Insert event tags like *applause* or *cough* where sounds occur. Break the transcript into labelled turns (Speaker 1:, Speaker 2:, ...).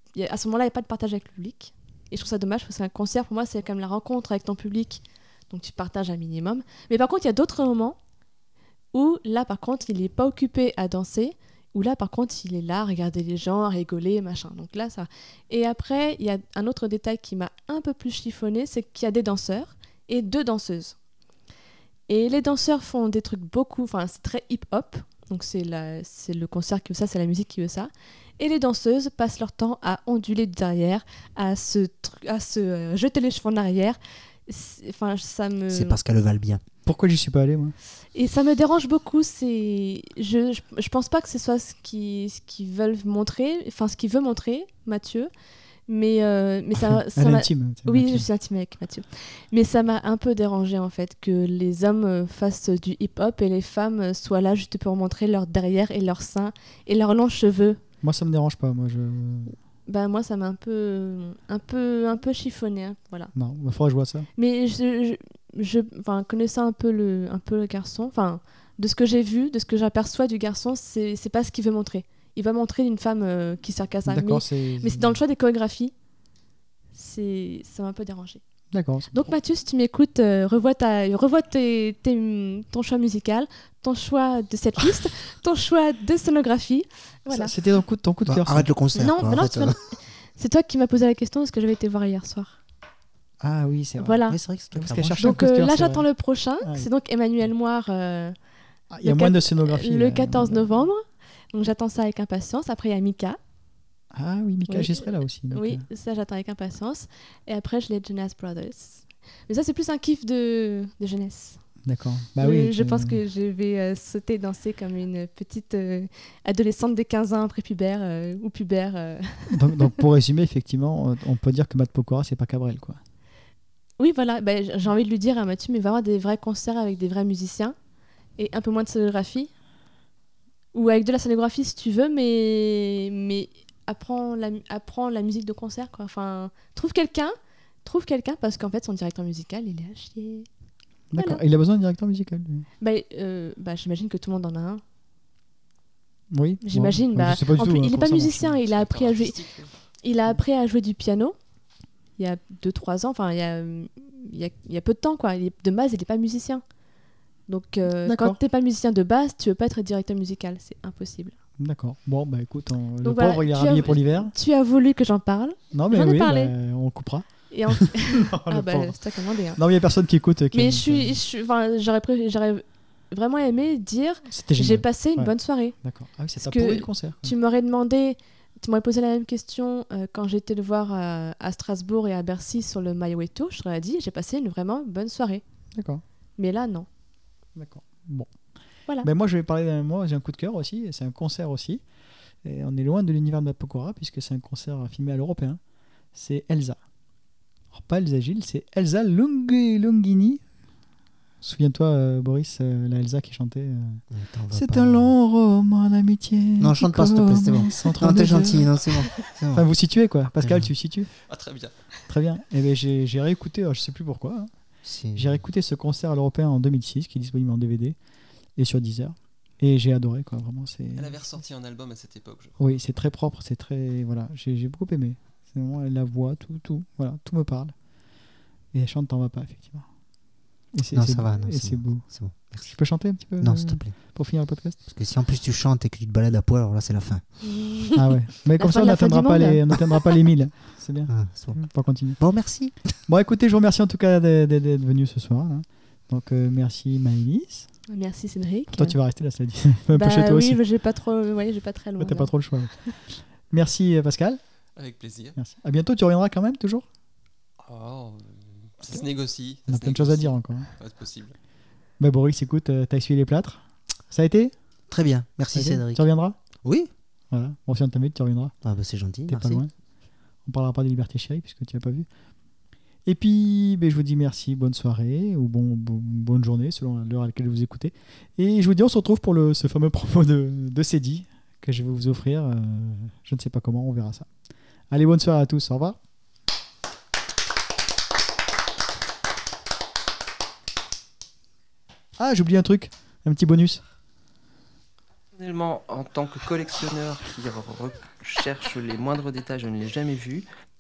Speaker 1: il y a- à ce moment-là, il n'y a pas de partage avec le public. Et je trouve ça dommage parce qu'un concert, pour moi, c'est quand même la rencontre avec ton public, donc tu partages un minimum. Mais par contre, il y a d'autres moments où là, par contre, il n'est pas occupé à danser, où là, par contre, il est là à regarder les gens, à rigoler, machin. Donc là, ça. Et après, il y a un autre détail qui m'a un peu plus chiffonné, c'est qu'il y a des danseurs et deux danseuses. Et les danseurs font des trucs beaucoup, enfin c'est très hip-hop, donc c'est la- c'est le concert qui veut ça, c'est la musique qui veut ça. Et les danseuses passent leur temps à onduler de derrière, à se, tru- à se euh, jeter les cheveux en arrière. C'est- Enfin, ça me...
Speaker 2: C'est parce qu'elle le valent bien.
Speaker 3: Pourquoi j'y suis pas allé, moi
Speaker 1: Et ça me dérange beaucoup. C'est, je, je, je pense pas que ce soit ce qui, ce qu'ils veulent montrer, enfin ce qu'il veut montrer, Mathieu. Mais, euh, mais
Speaker 3: *laughs*
Speaker 1: ça, ça
Speaker 3: Un
Speaker 1: m'a-
Speaker 3: intime. c'est un
Speaker 1: Oui,
Speaker 3: intime.
Speaker 1: je suis intime avec Mathieu. Mais ça m'a un peu dérangé en fait que les hommes euh, fassent du hip-hop et les femmes euh, soient là juste pour montrer leur derrière et leur sein et leurs longs cheveux.
Speaker 3: Moi, ça me dérange pas. Moi, je. Non,
Speaker 1: Ben moi, ça m'a un peu, un peu, un peu chiffonné. hein, voilà.
Speaker 3: il faudra que je vois ça.
Speaker 1: Mais je, je, je- enfin, connaissant un peu le, un peu le garçon, enfin, de ce que j'ai vu, de ce que j'aperçois du garçon, c'est c'est pas ce qu'il veut montrer. Il va montrer une femme euh, qui sert qu'à ça. Mais,
Speaker 3: D'accord, c'est.
Speaker 1: mais c'est dans le choix des chorégraphies. C'est, ça m'a un peu dérangé.
Speaker 3: D'accord. c'est-
Speaker 1: Donc Mathieu, si tu m'écoutes, euh, revois ta, revois tes, tes- ton choix musical, ton choix de cette
Speaker 3: *laughs*
Speaker 1: liste, ton choix de scénographie. Voilà.
Speaker 3: Ça, C'était ton coup de ton coup de
Speaker 2: Bah,
Speaker 3: cœur. ça.
Speaker 2: arrête le concert.
Speaker 1: non,
Speaker 2: quoi, en
Speaker 1: non,
Speaker 2: fait,
Speaker 1: tu
Speaker 2: euh.
Speaker 1: m'as- *laughs* c'est toi qui m'as posé la question parce que j'avais été voir hier soir.
Speaker 3: Ah oui, c'est vrai.
Speaker 1: Voilà.
Speaker 2: Ouais, c'est vrai que c'est toi
Speaker 3: Parce
Speaker 2: qui
Speaker 3: qu'elle
Speaker 2: as branché.
Speaker 3: cherche un
Speaker 1: Donc
Speaker 3: coup de
Speaker 1: euh,
Speaker 3: cœur,
Speaker 1: là,
Speaker 3: c'est vrai.
Speaker 1: j'attends le prochain.
Speaker 3: Ah oui.
Speaker 1: C'est donc Emmanuel Moire euh,
Speaker 3: Ah, Il y a
Speaker 1: le
Speaker 3: moins
Speaker 1: quat-
Speaker 3: de scénographie.
Speaker 1: le
Speaker 3: là.
Speaker 1: 14 novembre. Donc j'attends ça avec impatience. Après, il y a Mika.
Speaker 3: Ah oui, Mika,
Speaker 1: Oui.
Speaker 3: j'y serai là aussi. Mika.
Speaker 1: Oui, ça, j'attends avec impatience. Et après, je les Jonas Brothers. Mais ça, c'est plus un kiff de, de jeunesse.
Speaker 3: D'accord. Bah
Speaker 1: je,
Speaker 3: oui.
Speaker 1: je
Speaker 3: tu-
Speaker 1: pense que je vais euh, sauter danser comme une petite euh, adolescente de 15 ans, prépubère euh, ou pubère. euh.
Speaker 3: Donc, donc, pour résumer, effectivement, euh, on peut dire que Matt Pokora, c'est pas Cabrel, quoi.
Speaker 1: Oui, voilà. Ben, j- J'ai envie de lui dire à Mathieu, mais vraiment des vrais concerts avec des vrais musiciens et un peu moins de scénographie. Ou avec de la scénographie si tu veux, mais, mais apprends la, mu- apprends la musique de concert, quoi. Enfin, trouve quelqu'un, trouve quelqu'un, parce qu'en fait, son directeur musical, il est à chier.
Speaker 3: D'accord. Il a besoin d'un directeur musical. lui.
Speaker 1: Bah, euh, bah, j'imagine que tout le monde en a un.
Speaker 3: Oui.
Speaker 1: J'imagine.
Speaker 3: bon,
Speaker 1: bah,
Speaker 3: je sais pas du
Speaker 1: en
Speaker 3: tout,
Speaker 1: plus,
Speaker 3: hein,
Speaker 1: il n'est
Speaker 3: comment
Speaker 1: pas
Speaker 3: ça marche.
Speaker 1: musicien, il a appris à jouer. Il a appris à jouer du piano il y a 2-3 ans, enfin il y, a, euh, il, y a, il y a peu de temps quoi. Il est- de base, il n'est pas musicien. Donc euh,
Speaker 3: D'accord.
Speaker 1: quand tu n'es pas musicien de base, tu veux pas être directeur musical, c'est impossible.
Speaker 3: D'accord. Bon, bah écoute, on- le
Speaker 1: Donc voilà,
Speaker 3: pauvre, il est
Speaker 1: tu
Speaker 3: rhabillé
Speaker 1: as-
Speaker 3: pour l'hiver.
Speaker 1: Tu as voulu que j'en parle
Speaker 3: Non, mais
Speaker 1: J'en ai
Speaker 3: oui,
Speaker 1: parlé.
Speaker 3: bah, on coupera.
Speaker 1: et en-
Speaker 3: Le
Speaker 1: *laughs* ah bah
Speaker 3: pauvre.
Speaker 1: c'est à commander. hein.
Speaker 3: Non, mais il n'y a personne qui écoute. euh, qui
Speaker 1: Mais
Speaker 3: aime,
Speaker 1: je suis,
Speaker 3: euh,
Speaker 1: je suis- enfin, j'aurais pré- j'aurais vraiment aimé dire
Speaker 3: C'était
Speaker 1: j'ai
Speaker 3: génial.
Speaker 1: passé une
Speaker 3: Ouais.
Speaker 1: bonne soirée.
Speaker 3: D'accord. Ah oui, c'est
Speaker 1: Parce
Speaker 3: pas pourri
Speaker 1: que
Speaker 3: le concert.
Speaker 1: Tu m'aurais demandé, tu m'aurais posé la même question euh, quand j'étais le voir à, à Strasbourg et à Bercy sur le My Way Tour. Je t'aurais dit, j'ai passé une vraiment bonne soirée.
Speaker 3: D'accord.
Speaker 1: Mais là, *laughs* non.
Speaker 3: D'accord. Bon.
Speaker 1: Voilà.
Speaker 3: Ben moi, je vais parler d'un. Moi, j'ai un coup de cœur aussi. et C'est un concert aussi. Et on est loin de l'univers de la Pokora, puisque c'est un concert filmé à l'européen. C'est Elsa. Alors, pas Elsa Gilles, c'est Elsa Lung- Longini. Souviens-toi, euh, Boris, euh, la Elsa qui chantait. euh,
Speaker 2: Attends, on va
Speaker 3: C'est
Speaker 2: pas- euh,
Speaker 3: un long roman d'amitié.
Speaker 2: Non, chante pas, s'il te plaît, c'est bon. Non, t'es gentil,
Speaker 3: gentil.
Speaker 2: non, *laughs* c'est bon. c'est bon.
Speaker 3: Enfin, vous situez quoi. Pascal,
Speaker 2: Ouais.
Speaker 3: tu situes.
Speaker 4: Ah, très bien.
Speaker 3: Très bien. Et ben, j'ai j'ai réécouté, alors, je sais plus pourquoi. hein.
Speaker 2: C'est-
Speaker 3: J'ai réécouté ce concert à l'Européen en 2006, qui est disponible en DVD et sur Deezer. Et j'ai adoré, quoi. Vraiment, c'est.
Speaker 4: Elle avait ressorti un album à cette époque, je crois.
Speaker 3: Oui, c'est très propre, c'est très. Voilà, j'ai j'ai beaucoup aimé. C'est vraiment la voix, tout, tout. Voilà, tout me parle. Et elle chante, t'en vas pas, effectivement. Et c'est-
Speaker 2: Non,
Speaker 3: c'est
Speaker 2: ça
Speaker 3: beau.
Speaker 2: va, non,
Speaker 3: Et
Speaker 2: c'est
Speaker 3: c'est beau.
Speaker 2: C'est bon, merci.
Speaker 3: Je peux chanter un petit peu
Speaker 2: Non,
Speaker 3: euh,
Speaker 2: s'il te plaît.
Speaker 3: Pour finir le podcast
Speaker 2: Parce que si en plus tu chantes et que tu te balades à poil, alors là, c'est la fin.
Speaker 3: Ah
Speaker 1: *laughs*
Speaker 3: ouais. Mais comme
Speaker 1: fin
Speaker 3: ça, on
Speaker 1: de la fin
Speaker 3: n'atteindra
Speaker 1: du
Speaker 3: pas,
Speaker 1: monde.
Speaker 3: les- on n'atteindra pas les 1000. *laughs* C'est bien.
Speaker 2: Ah, c'est bon.
Speaker 3: Pour continuer.
Speaker 2: Bon, merci.
Speaker 3: Bon, écoutez, je vous remercie en tout cas d'être d'être venu ce soir. hein. Donc, euh, merci Maïlis.
Speaker 1: Merci Cédric.
Speaker 3: Toi, tu vas rester là, ça dit. *laughs* Un peu
Speaker 1: bah,
Speaker 3: chez toi aussi.
Speaker 1: oui, mais j'ai pas trop, ouais, j'ai pas très loin.
Speaker 3: Ouais, T'as
Speaker 1: là.
Speaker 3: pas trop le choix. ouais. Merci euh, Pascal.
Speaker 4: Avec plaisir.
Speaker 3: Merci. À bientôt. Tu reviendras quand même toujours.
Speaker 4: Oh, ça se négocie. ça
Speaker 3: On a
Speaker 4: se
Speaker 3: plein de choses à
Speaker 4: négocie.
Speaker 3: dire encore. hein.
Speaker 4: Pas possible.
Speaker 3: Bah Boris, écoute, euh, t'as essuyé les plâtres. Ça a été
Speaker 2: Très bien.
Speaker 3: Ça
Speaker 2: Merci,
Speaker 3: a été
Speaker 2: Cédric.
Speaker 3: Tu reviendras.
Speaker 2: Oui
Speaker 3: Voilà. Bon, si on t'invite, tu reviendras.
Speaker 2: ah, bah, C'est gentil.
Speaker 3: T'es pas
Speaker 2: Merci.
Speaker 3: loin. On parlera pas des libertés chéries puisque tu l'as pas vu. Et puis, ben, je vous dis merci, bonne soirée ou bon, bon- bonne journée selon l'heure à laquelle vous écoutez. Et je vous dis, on se retrouve pour le, ce fameux promo de, de Cédi que je vais vous offrir. euh, je ne sais pas comment, on verra ça. Allez, bonne soirée à tous. Au revoir. Ah, j'ai oublié un truc, un petit bonus.
Speaker 5: Personnellement, en tant que collectionneur qui recherche les moindres détails, je ne l'ai jamais vu.